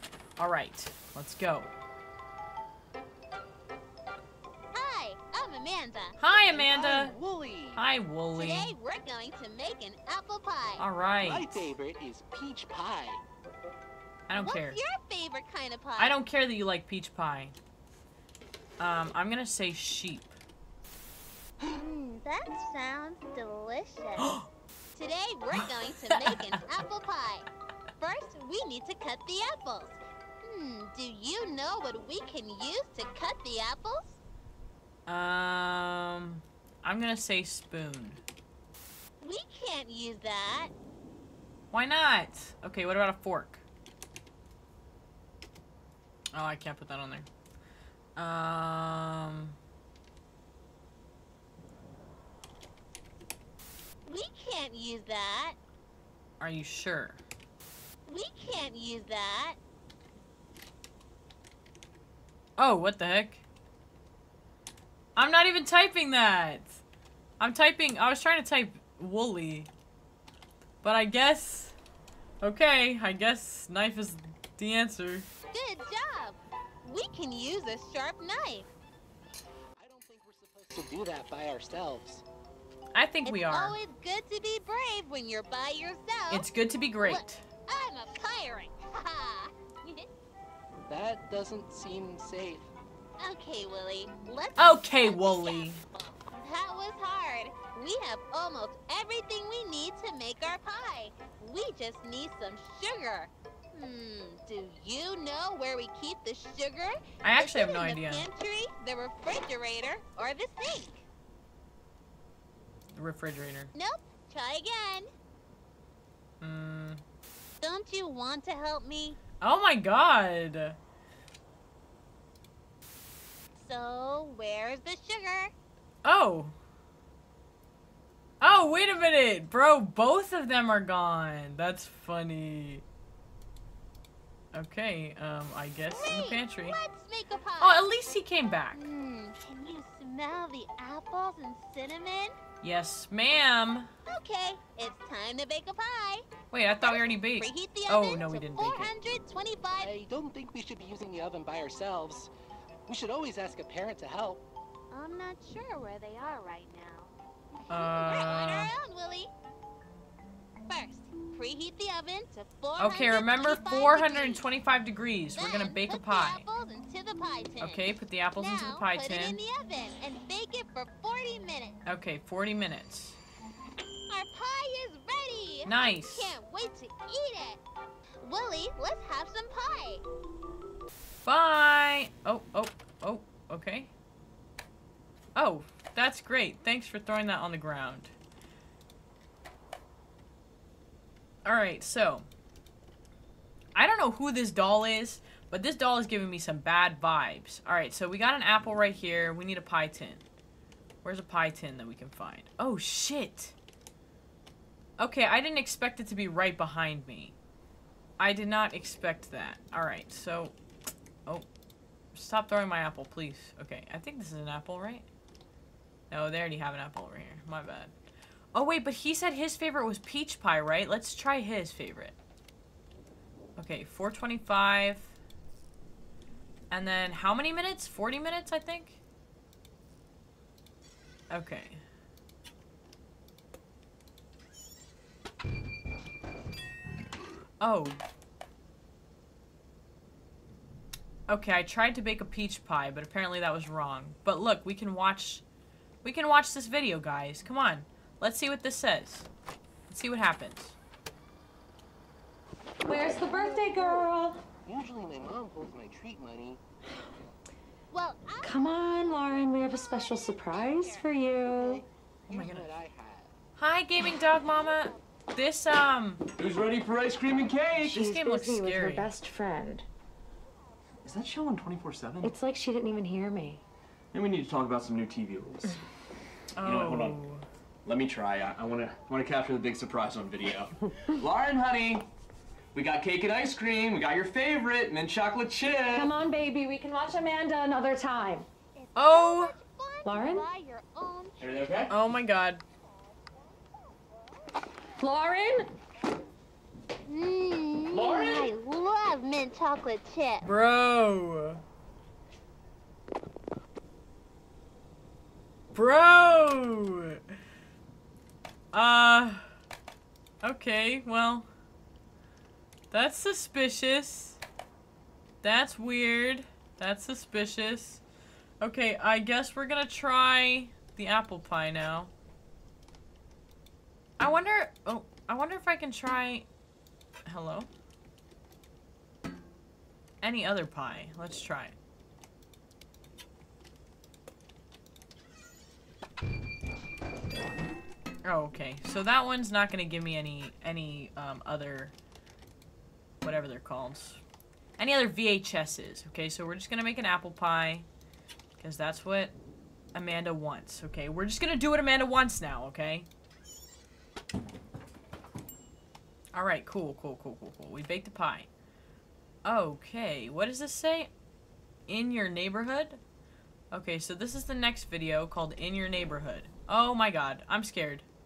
Alright, let's go. Hi, I'm Amanda. Hi, Amanda. Hi, Wooly. Hi, Wooly. Today we're going to make an apple pie. Alright. My favorite is peach pie. I don't What's care. your favorite kind of pie? I don't care that you like peach pie. Um, I'm gonna say sheep. Mm, that sounds delicious. Today we're going to make an apple pie. First, we need to cut the apples. Hmm, do you know what we can use to cut the apples? Um, I'm gonna say spoon. We can't use that. Why not? Okay, what about a fork? Oh, I can't put that on there. Um, We can't use that. are you sure? We can't use that. Oh, what the heck? I'm not even typing that. I'm typing, I was trying to type woolly. But I guess, okay, I guess knife is the answer. Good job. We can use a sharp knife. I don't think we're supposed to do that by ourselves. I think it's we are. It's always good to be brave when you're by yourself. It's good to be great. Look. I'm a pirate. That doesn't seem safe. okay, Willie. Let's Okay, cut Wooly. That was hard. We have almost everything we need to make our pie. We just need some sugar. Hmm, do you know where we keep the sugar? I actually have no idea. The pantry, the refrigerator, or the sink? The refrigerator. Nope. Try again. Mm. Don't you want to help me? Oh my god. So, where's the sugar? Oh. Oh, wait a minute. Bro, both of them are gone. That's funny. Okay, um, I guess in the pantry. Let's make a pie. Oh, at least he came back. Hmm, can you smell the apples and cinnamon? Yes, ma'am. Okay, it's time to bake a pie. Wait, I thought we already baked. Preheat the Oh, oven no, we to didn't bake it. 425. I don't think we should be using the oven by ourselves. We should always ask a parent to help. I'm not sure where they are right now. We're Uh, on our own, Willie. First, preheat the oven to 425 okay, remember degrees. 425 degrees. We're gonna Then bake a put pie. The apples into the pie tin. Okay, put the apples now, into the pie put it tin. 40 minutes. Okay, 40 minutes. Our pie is ready. Nice. Can't wait to eat it. Willie, let's have some pie. Bye. Oh, oh, oh, okay. Oh, that's great. Thanks for throwing that on the ground. Alright, so. I don't know who this doll is, but this doll is giving me some bad vibes. Alright, so we got an apple right here. We need a pie tin. Where's a pie tin that we can find? Oh, shit. Okay, I didn't expect it to be right behind me. I did not expect that. Alright, so Oh. Stop throwing my apple, please. Okay, I think this is an apple, right? No, they already have an apple over here. My bad. Oh, wait, but he said his favorite was peach pie, right? Let's try his favorite. Okay, 425. And then how many minutes? 40 minutes, I think? Okay. Oh, Okay, I tried to bake a peach pie, but apparently that was wrong. But look, we can watch we can watch this video, guys. Come on. Let's see what this says. Let's see what happens. Where's the birthday girl? Usually my mom holds my treat money. Well, I Come on, Lauren. We have a special surprise for you. Oh my Here's goodness. what I had. Hi, gaming dog mama. This um Who's ready for ice cream and cake? This She's game looks busy with her best friend. Is that show on 24 7? It's like she didn't even hear me. And we need to talk about some new TV rules. Oh. You know what, hold on. Let me try. I, I wanna wanna capture the big surprise on video. Lauren, honey, we got cake and ice cream. We got your favorite, mint chocolate chip. Come on, baby. We can watch Amanda another time. Oh. Fun Lauren? buy your own Everything okay? Oh my god. Lauren? Mmm, Lauren? I love mint chocolate chip. Bro. Bro. Uh. Okay, well. That's suspicious. That's weird. That's suspicious. Okay, I guess we're gonna try the apple pie now. I wonder. Oh, I wonder if I can try. Hello? Any other pie. Let's try it. Oh, okay. So that one's not gonna give me any any um, other whatever they're called. Any other VHSs. Okay, so we're just gonna make an apple pie because that's what Amanda wants. Okay, we're just gonna do what Amanda wants now. Okay. All right. Cool. Cool. Cool. Cool. Cool. We baked the pie. Okay. What does this say? In your neighborhood. Okay, so this is the next video called In Your Neighborhood. Oh my god, I'm scared.